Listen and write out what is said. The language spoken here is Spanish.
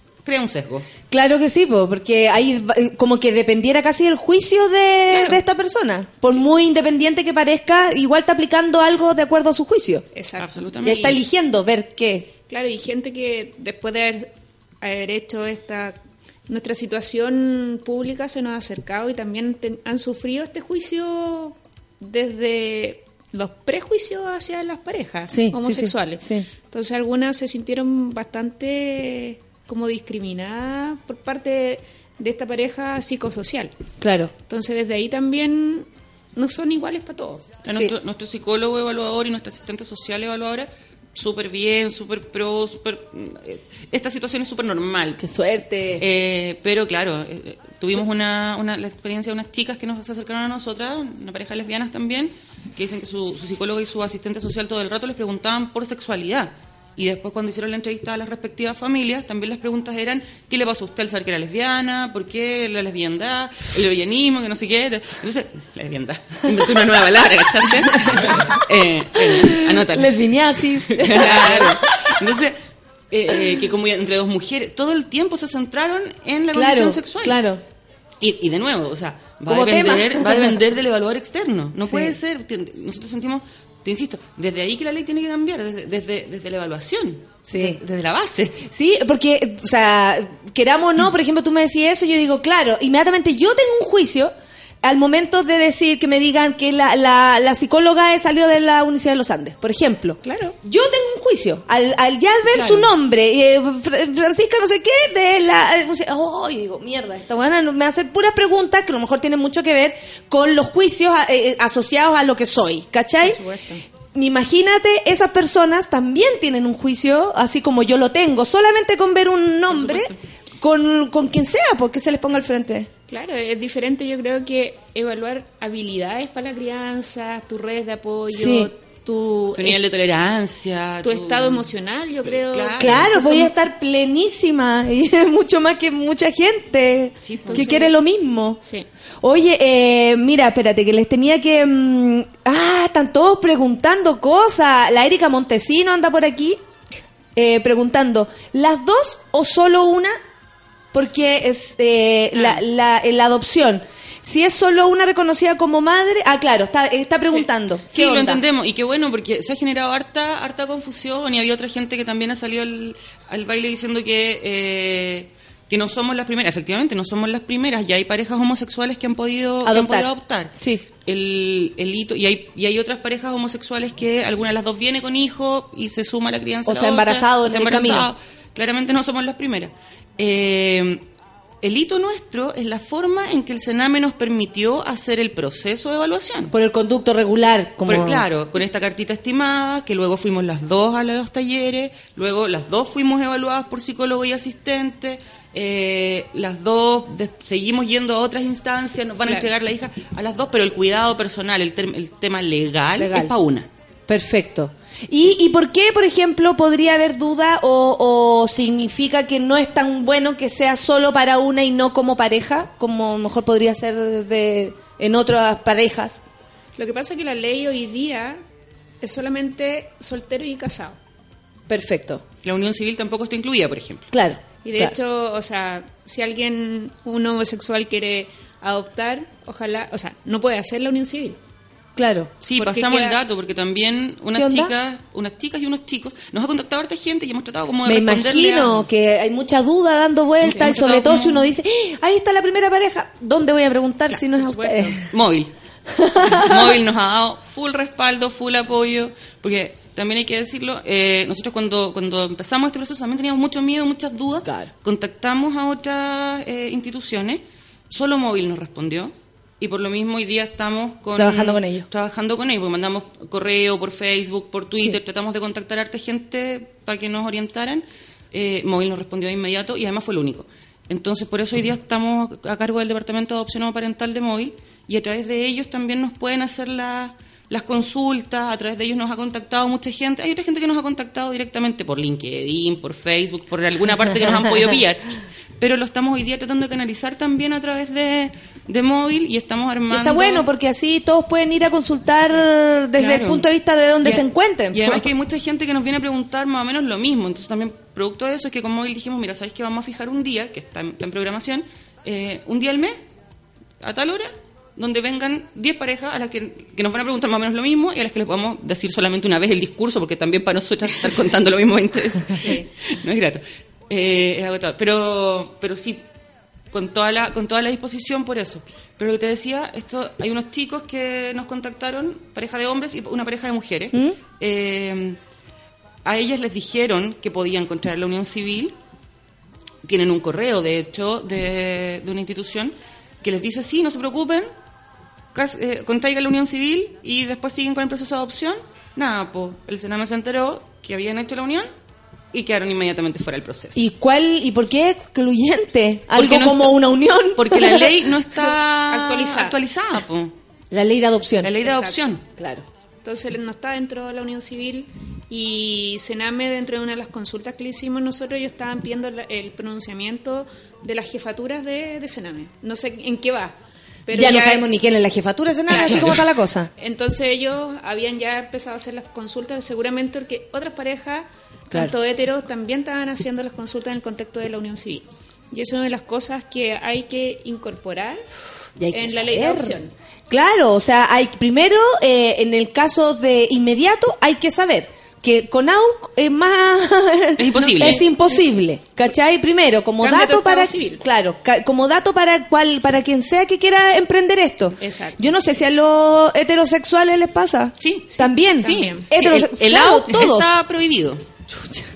crea un sesgo. Claro que sí, po, porque ahí eh, como que dependiera casi del juicio de, de esta persona. Por muy independiente que parezca, igual está aplicando algo de acuerdo a su juicio. Exacto. Y Absolutamente. está eligiendo ver qué. Claro, y gente que después de haber, haber hecho esta nuestra situación pública se nos ha acercado y también ten- han sufrido este juicio desde los prejuicios hacia las parejas Sí, sí, sí, homosexuales. sí. Entonces algunas se sintieron bastante como discriminadas por parte de esta pareja psicosocial. Claro. Entonces desde ahí también no son iguales para todos. Nuestro, nuestro psicólogo evaluador y nuestra asistente social evaluadora, súper bien, súper pro, súper... eh, Esta situación es súper normal. ¡Qué suerte! Eh, pero claro, eh, eh, tuvimos una, una, la experiencia de unas chicas que nos acercaron a nosotras, una pareja lesbianas también, que dicen que su, su psicólogo y su asistente social todo el rato les preguntaban por sexualidad. Y después cuando hicieron la entrevista a las respectivas familias, también las preguntas eran, ¿qué le pasó a usted al saber que era lesbiana? ¿Por qué la lesbiandad? ¿El lesbianismo? Que no sé qué. Entonces, lesbiandad. Inventé una nueva palabra, ¿cachaste? eh, anótala. Lesbiniasis. Claro. Entonces, eh, eh, que como entre dos mujeres, todo el tiempo se centraron en la Claro, condición sexual. claro. Y, y de nuevo, o sea, va a, depender, va a depender del evaluador externo. No Sí. puede ser. Nosotros sentimos, te insisto, desde ahí que la ley tiene que cambiar, desde, desde, desde la evaluación. Sí. de- desde la base. Sí, porque, o sea, queramos o no, por ejemplo, tú me decías eso, yo digo, claro, inmediatamente yo tengo un juicio al momento de decir que me digan que la, la, la psicóloga salió de la Universidad de los Andes, por ejemplo. Claro. Yo tengo un juicio. Al, al ya al ver Claro. su nombre, eh, Fra- Francisca no sé qué, de la... Oh, digo, mierda, esta buena me hace puras preguntas que a lo mejor tienen mucho que ver con los juicios eh, eh, asociados a lo que soy, ¿cachai? Por supuesto. imagínate, esas personas también tienen un juicio, así como yo lo tengo, solamente con ver un nombre, con, con quien sea, porque se les ponga al frente. Claro, es diferente yo creo que evaluar habilidades para la crianza, tus redes de apoyo, Sí. tu, Tu nivel de tolerancia. tu estado emocional, yo creo. Claro, que voy a estar plenísima y mucho más que mucha gente que entonces- quiere lo mismo. Sí. Oye, eh, mira, espérate, que les tenía que... mm, ah, están todos preguntando cosas. La Erika Montesino anda por aquí eh, preguntando, ¿las dos o solo una? Porque es eh, la, la, la adopción. Si es solo una reconocida como madre... Ah, claro, está, está preguntando. Sí, ¿Qué lo entendemos. Y qué bueno, porque se ha generado harta, harta confusión y había otra gente que también ha salido al, al baile diciendo que, eh, que no somos las primeras. Efectivamente, no somos las primeras. Ya hay parejas homosexuales que han podido que han Adoptar. podido adoptar. Sí. El, el hito, y, hay, y hay otras parejas homosexuales que alguna de las dos viene con hijos y se suma a la crianza. O la sea, otra, embarazado en sea, el camino. embarazado. Claramente no somos las primeras. Eh, el hito nuestro es la forma en que el Sename nos permitió hacer el proceso de evaluación. Por el conducto regular. Como... Por- claro, con esta cartita estimada, que luego fuimos las dos a los talleres, luego las dos fuimos evaluadas por psicólogo y asistente, eh, las dos seguimos yendo a otras instancias, nos van a entregar la hija a las dos, pero el cuidado personal, el, el tema legal, Legal. es para una. Perfecto. ¿Y, ¿Y por qué, por ejemplo, podría haber duda o, o significa que no es tan bueno que sea solo para una y no como pareja, como mejor podría ser de, en otras parejas? Lo que pasa es que la ley hoy día es solamente soltero y casado. Perfecto. La unión civil tampoco está incluida, por ejemplo. Claro. Y de claro. hecho, o sea, si alguien, un homosexual quiere adoptar, ojalá, o sea, no puede hacer la unión civil. Claro. Sí, pasamos el dato, porque también ¿Qué unas chicas, unas chicas y unos chicos, nos ha contactado harta gente y hemos tratado como de Me imagino a- que hay mucha duda dando vueltas y hemos sobre todo como- si uno dice, "Eh, ahí está la primera pareja, ¿dónde voy a preguntar si no es a ustedes? Móvil. Móvil nos ha dado full respaldo, full apoyo, porque también hay que decirlo, eh, nosotros cuando, cuando empezamos este proceso también teníamos mucho miedo, muchas dudas, contactamos a otras eh, instituciones, solo Móvil nos respondió. Y por lo mismo hoy día estamos con, Trabajando con ellos. Trabajando con ellos, porque mandamos correo por Facebook, por Twitter, tratamos de contactar a harta gente para que nos orientaran. Eh, Móvil nos respondió de inmediato y además fue el único. Entonces, por eso hoy día estamos a cargo del Departamento de Adopción Parental de Móvil y a través de ellos también nos pueden hacer la- las consultas, a través de ellos nos ha contactado mucha gente. Hay otra gente que nos ha contactado directamente por LinkedIn, por Facebook, por alguna parte que nos han podido pillar. Pero lo estamos hoy día tratando de canalizar también a través de, de móvil y estamos Y armando. está bueno porque así todos pueden ir a consultar desde el punto de vista de donde Y se encuentren. Y además que hay mucha gente que nos viene a preguntar más o menos lo mismo. Entonces también, producto de eso, es que con móvil dijimos, mira, ¿sabéis que vamos a fijar un día, que está en, está en programación, eh, un día al mes, a tal hora, donde vengan 10 parejas a las que, que nos van a preguntar más o menos lo mismo y a las que les podamos decir solamente una vez el discurso, porque también para nosotras estar contando lo mismo 20 veces no es grato. Eh, es agotador. Pero, pero sí, con toda la con toda la disposición por eso. Pero lo que te decía, esto hay unos chicos que nos contactaron, pareja de hombres y una pareja de mujeres. ¿Mm? Eh, a ellas les dijeron que podían encontrar la unión civil. Tienen un correo, de hecho, de, de una institución que les dice, sí, no se preocupen, eh, contraigan la unión civil y después siguen con el proceso de adopción. Nada, pues el Sename se enteró que habían hecho la unión y quedaron inmediatamente fuera del proceso. ¿Y cuál y por qué excluyente? Algo no como está- una unión. Porque la ley no está Actualizada. actualizada po. La ley de adopción. La ley de Exacto. adopción. Claro. Entonces él no está dentro de la unión civil y Sename, dentro de una de las consultas que le hicimos nosotros, ellos estaban pidiendo el pronunciamiento de las jefaturas de, de Sename. No sé en qué va. Pero ya, no sabemos ni quién es la jefatura de Sename, así como está la cosa. Entonces ellos habían ya empezado a hacer las consultas, seguramente porque otras parejas, Claro. tanto heteros, también estaban haciendo las consultas en el contexto de la unión civil. Y eso es una de las cosas que hay que incorporar Y hay que en la ley de adopción. Claro, o sea, hay primero, eh, en el caso de inmediato, hay que saber que con AUC es más... Es imposible. es imposible, ¿cachai? Primero, como Cambia dato para... civil. Claro, ca- como dato para cual, para quien sea que quiera emprender esto. Exacto. Yo no sé si a los heterosexuales les pasa. Sí. También. Sí, También. Sí, el, el claro, todos. está prohibido.